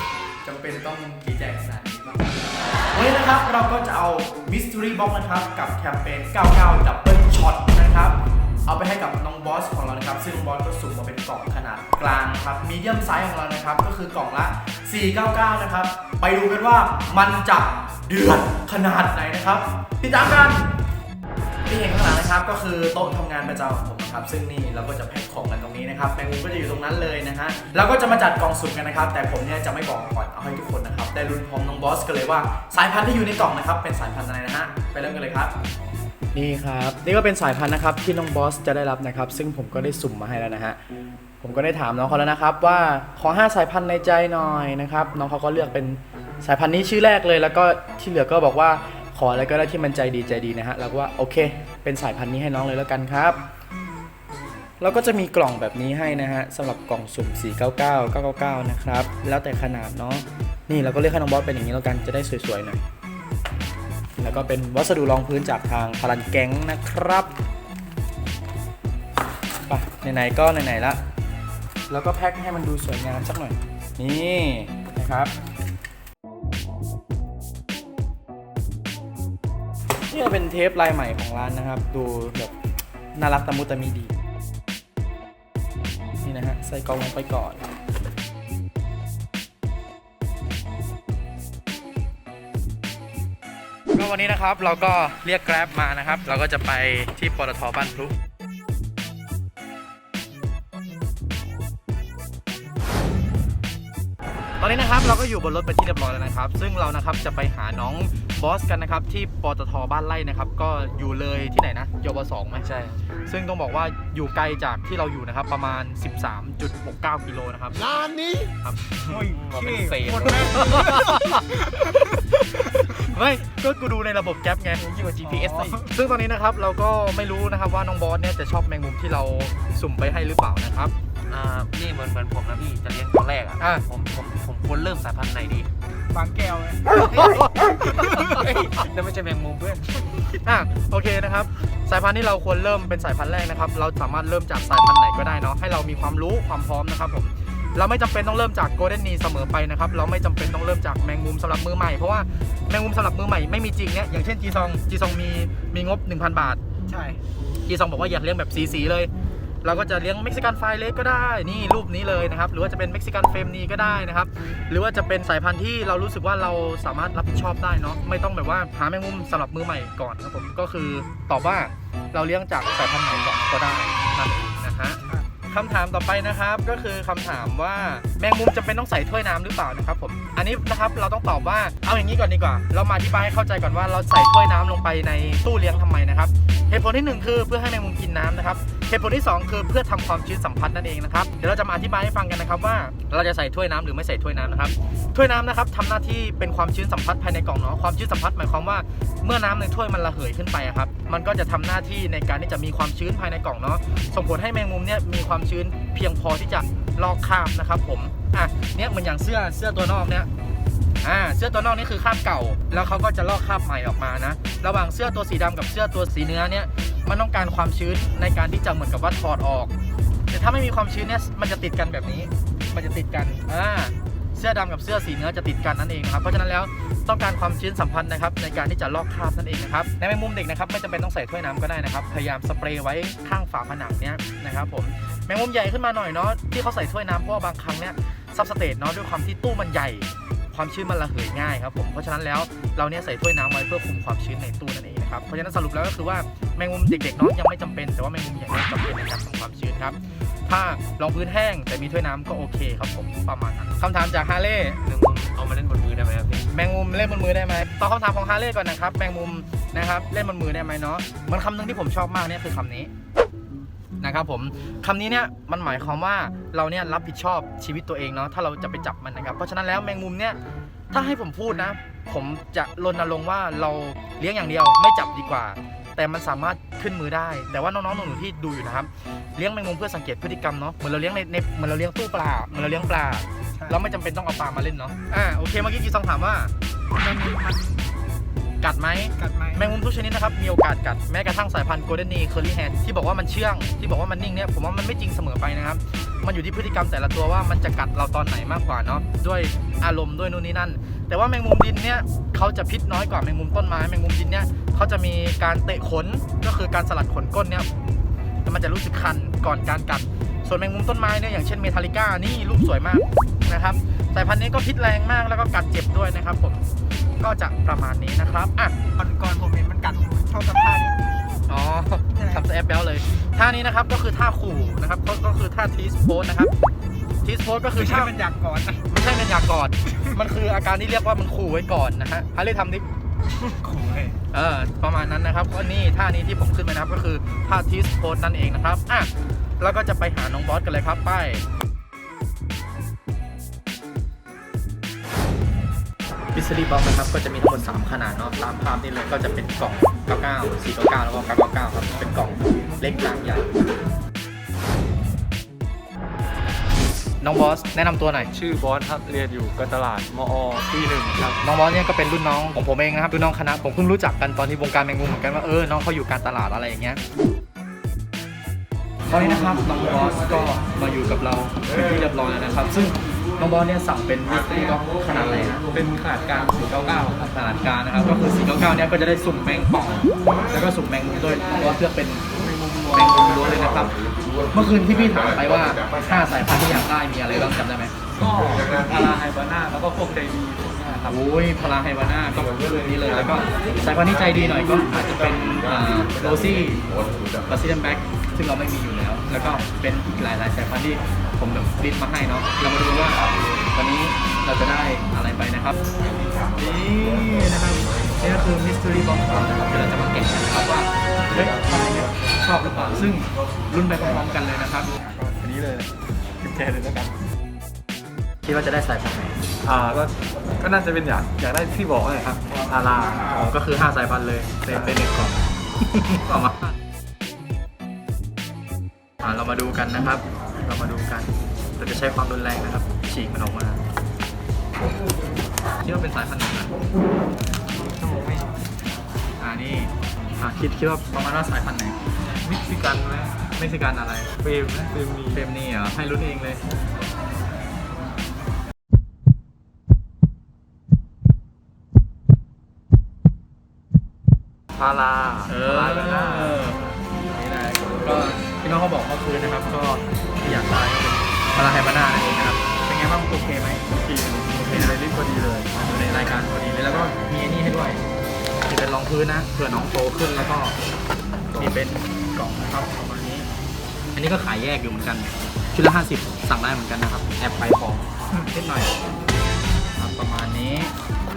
จำเป็นต้องดีใจขนาดนี้บ้างวันนี้นะครับเราก็จะเอา Mystery Box นะครับ กับแคมเปญ 99 Double Shot นะครับ เอาไปให้กับน้องบอสของเรานะครับ ซึ่งบอสก็สุ่มมาเป็นกล่องขนาดกลางครับมีเดี่ยมไซส์ของเรานะครับ ก็คือกล่องละ 499 นะครับ ไปดูกันว่ามันจะเดือดขนาดไหนนะครับติดตามกัน ที่เห็นข้างหลังนะครับก็คือโต๊ะทำงานประจำของผมนะครับซึ่งนี่เราก็จะแพ็คของกันตรงนี้นะครับแมงมุมก็จะอยู่ตรงนั้นเลยนะฮะเราก็จะมาจัดกล่องสุ่มกันนะครับ แต่ผมเนี่ยจะไม่บอกก่อนเอาให้ทุกคนนะครับได้รุ่นพร้อมน้องบอสกันเลยว่า สายพันธุ์ที่อยู่ในกล่องนะครับเป็นสายพันธุ์อะไรนะฮะไปเริ่มกันเลยครับ นี่ครับ นี่ก็เป็นสายพันธุ์นะครับที่น้องบอสจะได้รับนะครับ ซึ่งผมก็ได้สุ่มมาให้แล้วนะฮะผมก็ได้ถามน้องเขาแล้วนะครับ ว่าขอ 5 สายพันธุ์ในใจหน่อยนะครับน้องเขาก็เลือกเป็นสายพันธุ์นี้ชื่อแรกเลย แล้วก็ที่เหลือก็บอกว่า ขออะไรก็ได้ที่มันใจดีใจดีนะฮะแล้วก็ว่าโอเค เป็นสายพันธุ์นี้ให้น้องเลยแล้วกันครับเราก็จะมีกล่องแบบนี้ให้นะฮะสำหรับกล่องสุ่ม 499 999 นะครับ แล้วแต่ขนาดเนาะนี่เราก็เลือกให้น้องบอสเป็นอย่างนี้แล้วกันจะได้สวยๆหน่อยแล้วก็เป็นวัสดุรองพื้นจากทางพลันแก๊งนะครับไปไหนๆก็ไหนๆละแล้วก็แพ็คให้มันดูสวยงามสักหน่อย นี่นะครับ นี่ก็เป็นเทปลายใหม่ของร้านนะครับ ดูแบบน่ารักตะมุตะมีดี นี่นะฮะ ใส่กล่องลงไปก่อน ก็วันนี้นะครับเราก็เรียก Grab มานะครับ เราก็จะไปที่ปตทบ้านพลุตอนนี้นะครับเราก็อยู่บนรถไปที่เรียบร้อยแล้วนะครับ ซึ่งเรานะครับจะไปหาน้อง บอสกันนะครับที่ปตทบ้านไร่นะครับก็อยู่เลยที่ไหนนะยบสองไหมใช่ ซึ่งต้องบอกว่าอยู่ไกลจากที่เราอยู่นะครับประมาณ 13.69กิโลนะครับร้านนี้ครับโอ้ยมาเป็นเศษหมดแล้วไม่ก็กูดูในระบบแก๊ปไงยิ่งกว่า GPS อีกซึ่งตอนนี้นะครับเราก็ไม่รู้นะครับว่าน้องบอสเนี่ยจะชอบแมงมุมที่เราสุ่มไปให้หรือเปล่านะครับอ่านี่เหมือนเหมือนผมนะพี่จะเลี้ยงตัวแรกอะอะ ผมผมผมควรเริ่มสายพันธุ์ไหนดี บางแก้วเลยนั่นไม่ใช่แมงมุมเพื่อนอะโอเคนะครับ สายพันธุ์ที่เราควรเริ่มเป็นสายพันธุ์แรกนะครับ เราสามารถเริ่มจากสายพันธุ์ไหนก็ได้เนาะให้เรามีความรู้ความพร้อมนะครับผมเราไม่จำเป็นต้องเริ่มจากโกลเด้นนีเสมอไปนะครับเราไม่จำเป็นต้องเริ่มจากแมงมุมสำหรับมือใหม่เพราะว่าแมงมุมสำหรับมือใหม่ไม่มีจริงเนี่ยอย่างเช่นจีซองจีซองมีมีงบ 1,000 บาท ใช่ จีซองบอกว่าอยากเลี้ยงแบบสีสีๆเลย เราก็จะเลี้ยงเม็กซิกันไฟเล็กก็ได้นี่รูปนี้เลยนะครับ หรือว่าจะเป็นเม็กซิกันเฟรมนีก็ได้นะครับ หรือว่าจะเป็นสายพันธุ์ที่เรารู้สึกว่าเราสามารถรับผิดชอบได้เนาะไม่ต้องแบบว่าหาแมงมุมสำหรับมือใหม่ก่อนครับผมก็คือตอบว่าเราเลี้ยงจากสายพันธุ์ไหนก่อนก็ได้นั่นเองนะฮะคำถามต่อไปนะครับก็คือคำถามว่าแมงมุมจำเป็นต้องใส่ถ้วยน้ำหรือเปล่านะครับผมอันนี้นะครับเราต้องตอบว่าเอาอย่างนี้ก่อนดีกว่า เรามาอธิบายให้เข้าใจก่อนว่าเราใส่ถ้วยน้ำลงไปในตู้เลี้ยงทำไมนะครับเหตุผลที่หนึ่งคือเพื่อให้แมงมุมกินน้ำนะครับ เหตุผลที่สองคือเพื่อทำความชื้นสัมพัทธ์นั่นเองนะครับเดี๋ยวเราจะมาอธิบายให้ฟังกันนะครับว่าเราจะใส่ถ้วยน้ำหรือไม่ใส่ถ้วยน้ำนะครับถ้วยน้ำนะครับทำหน้าที่เป็นความชื้นสัมพัทธ์ภายในกล่องเนาะความชื้นสัมพัทธ์หมายความว่าเมื่อน้ำในถ้วยมันระเหยขึ้นไปอะครับมันก็จะทำหน้าที่ในการที่จะมีความชื้นภายในกล่องเนาะส่งผลให้แมงมุมเนี่ยมีความชื้นเพียงพอที่จะลอกคราบนะครับผมอะเนี่ยเหมือนอย่างเสื้อเสื้อตัวนอกเนี่ยอ่าเสื้อตัวนอกนี่คือคราบเก่า แล้วเขาก็จะลอกคราบใหม่ออกมานะ ระหว่างเสื้อตัวสีดำกับเสื้อตัวสีเนื้อเนี่ย มันต้องการความชื้นในการที่จะเหมือนกับว่าถอดออก แต่ถ้าไม่มีความชื้นเนี่ยมันจะติดกันแบบนี้ มันจะติดกันอ่าเสื้อดำกับเสื้อสีเนื้อจะติดกันนั่นเองนะครับ เพราะฉะนั้นแล้วต้องการความชื้นสัมพันธ์นะครับในการที่จะลอกคราบนั่นเองนะครับ ในแมงมุมเด็กนะครับไม่จำเป็นต้องใส่ถ้วยน้ำก็ได้นะครับ พยายามสเปรย์ไว้ข้างฝาผนังเนี่ยนะครับผมแมงมุมใหญ่ขึ้นมาหน่อยเนาะที่เขาใส่ถ้วยน้ำเพราะบางครั้งเนี่ย ซับสเตทเนาะด้วยความที่ตู้มันใหญ่ ความชื้นมันระเหยง่ายครับผมเพราะฉะนั้นแล้วเราเนี่ยใส่ถ้วยน้ำไว้เพื่อคุมความชื้นในตู้นั่นเองนะครับเพราะฉะนั้นสรุปแล้วก็คือว่าแมงมุมเด็กๆเนาะยังไม่จำเป็น แต่ว่าแมงมุมใหญ่เนี่ยจำเป็นในการคุมความชื้นครับถ้ารองพื้นแห้งแต่มีถ้วยน้ำก็โอเคครับผมประมาณนั้นคำถามจากฮาเล่แมงมุมเอามาเล่นบนมือได้ไหมครับพี่แมงมุมเล่นบนมือได้ไหมตอบคำถามของฮาเล่ก่อนนะครับแมงมุมนะครับเล่นบนมือได้ไหมเนาะมันคำหนึงที่ผมชอบมากเนี่ยคือคำนี้ นะครับผมคำนี้เนี่ยมันหมายความว่าเราเนี่ยรับผิดชอบชีวิตตัวเองเนาะถ้าเราจะไปจับมันนะครับ เพราะฉะนั้นแล้วแมงมุมเนี่ยถ้าให้ผมพูดนะ ผมจะรณรงค์ว่าเราเลี้ยงอย่างเดียวไม่จับดีกว่า แต่มันสามารถขึ้นมือได้ แต่ว่าน้องๆหนูๆที่ดูอยู่นะครับเลี้ยงแมงมุมเพื่อสังเกตพฤติกรรมเนาะเหมือนเราเลี้ยงในในเหมือนเราเลี้ยงตู้ปลาเหมือนเราเลี้ยงปลาเราไม่จำเป็นต้องเอาปลามาเล่นเนาะอ่าโอเคเมื่อกี้จีซองถามว่าแมงมุมมันกัดไหมกัดไหม แมงมุมทุกชนิดนะครับมีโอกาสกัดแม้กระทั่งสายพันธุ์โกลเด้นนีเคอรี่แฮนที่บอกว่ามันเชื่องที่บอกว่ามันนิ่งเนี่ยผมว่ามันไม่จริงเสมอไปนะครับ มันอยู่ที่พฤติกรรมแต่ละตัวว่ามันจะกัดเราตอนไหนมากกว่าเนาะด้วยอารมณ์ด้วยนู่นนี่นั่น แต่ว่าแมงมุมดินเนี่ยเขาจะพิษน้อยกว่าแมงมุมต้นไม้แมงมุมดินเนี่ยเขาจะมีการเตะขนก็คือการสลัดขนก้นเนี่ยมันจะรู้สึกคันก่อนการกัด ส่วนแมงมุมต้นไม้เนี่ยอย่างเช่นเมทัลิก้านี่รูปสวยมากนะครับสายพันธุ์นี้ก็พิษแรงมากแล้วก็กัดเจ็บด้วยนะครับผม ก็จะประมาณนี้นะครับอะก่อนก่อนผมเห็นมันกัดผมชอบทำท่านี้อ๋อทำสแอปแบลเลยท่านี้นะครับก็คือท่าขู่นะครับก็ก็คือท่าทีสโพสนะครับทีสโพสก็คือไม่ใช่ท่ามันอยากกอดนะไม่ใช่เป็นยากอดมันคืออาการที่เรียกว่ามันขู่ไว้ก่อนนะฮะฮาร์เลย์ทำดิขู่เลยเออประมาณนั้นนะครับก็นี่ท่านี้ที่ผมขึ้นไปนะครับก็คือท่าทีสโพสนั่นเองนะครับอะแล้วก็จะไปหาน้องบอสกันเลยครับไป พิซซี่บ็อกนะครับก็จะมีทั้งหมด3ขนาดเนาะตามภาพนี่เลยก็จะเป็นกล่อง 99 499 แล้วก็ 999 ครับ เป็นกล่องเล็กกลางใหญ่ น้องบอสแนะนำตัวหน่อย ชื่อบอสครับเรียนอยู่การตลาดมอปีหนึ่งครับ น้องบอสเนี่ยก็เป็นรุ่นน้องของผมเองนะครับ รุ่นน้องคณะ ผมเพิ่งรู้จักกันตอนที่วงการแมงมุมเหมือนกันว่าเออ น้องเขาอยู่การตลาดอะไรอย่างเงี้ย ตอนนี้นะครับน้องบอสก็มาอยู่กับเราเป็นที่เรียบร้อยแล้วนะครับ ซึ่งน้องบอสเนี่ยสั่งเป็นมิสตี้บ็อกขนาดอะไรนะ เป็นขนาดกลาง 499ครับขนาดกลางนะครับ ก็คือ 499 เนี่ยก็จะได้สุ่มแมงป่อง แล้วก็สุ่มแมงมุมด้วยน้องบอสเลือกเป็นแมงมุมล้วนเลยนะครับ เมื่อคืนที่พี่ถามไปว่าห้าสายพันธุ์ที่อยากได้มีอะไรบ้างจำได้ไหมก็พาราไฮบาน่าแล้วก็พวกไดบีพวกเนี้ยครับโอ้ยพลาไฮวาน่าก็เรื่องนี้เลย แล้วก็สายพันธุ์ที่ใจดีหน่อยก็อาจจะเป็นโรซี่บาซิลแบ็กซึ่งเราไม่มีอยู่แล้ว แล้วก็เป็นอีกหลายๆสายพันธุ์ที่ผมแบบลิสต์มาให้เนาะ เรามาดูว่า วันนี้เราจะได้อะไรไปนะครับ นี่นะครับนี่ก็คือ Mystery Box ของเรานะครับเดี๋ยวเราจะมาแกะกันนะครับว่าเฮ้ยอะไรเนี่ยชอบหรือเปล่าซึ่งรุ่นไปพร้อมๆกันเลยนะครับ อันนี้เลยแชร์เลยแล้วกันคิดว่าจะได้สายพันธุ์ไหนอ่าก็ก็น่าจะเป็นอยากอยากได้ที่บอกเลยครับพาราอ๋อก็คือ 5 สายพันธุ์เลยเต็มในหนึ่งกล่องเอามาอ่าเรามาดูกันนะครับ เรามาดูกันเราจะใช้ความรุนแรงนะครับ ฉีกมันออกมาคิดว่าเป็นสายพันธุ์ไหนนะชั่วโมงไม่อ่านี่อ่าคิดคิดว่าประมาณว่าสายพันธุ์ไหนมิกซิกันไหมเม็กซิกันอะไรเฟรมนะเฟรมมีเฟรมนี่เหรอให้รุ่นเองเลยพาราเอพาราไฮบาน่าอนี่แหละก็ที่น้องเขาบอกเมื่อคืนนะครับ ก็ที่อยากได้ก็เป็นมาลาไฮบาน่านั่นเองนะครับเป็น ไงบ้างโอเคไหมทีมมีอเคอะไรรีบพอดีเลยอยู่ในรายการพอดีเลยแล้วก็มีไอ้นี่ให้ด้วยมีเป็นรองพื้นนะเผื่อน้องโตขึ้นแล้วก็มีเป็นกล่องนะครับประมาณนี้ อันนี้ก็ขายแยกอยู่เหมือนกัน ชุดละ 50 สั่งได้เหมือนกันนะครับ แอบไปของนิดหน่อยครับประมาณนี้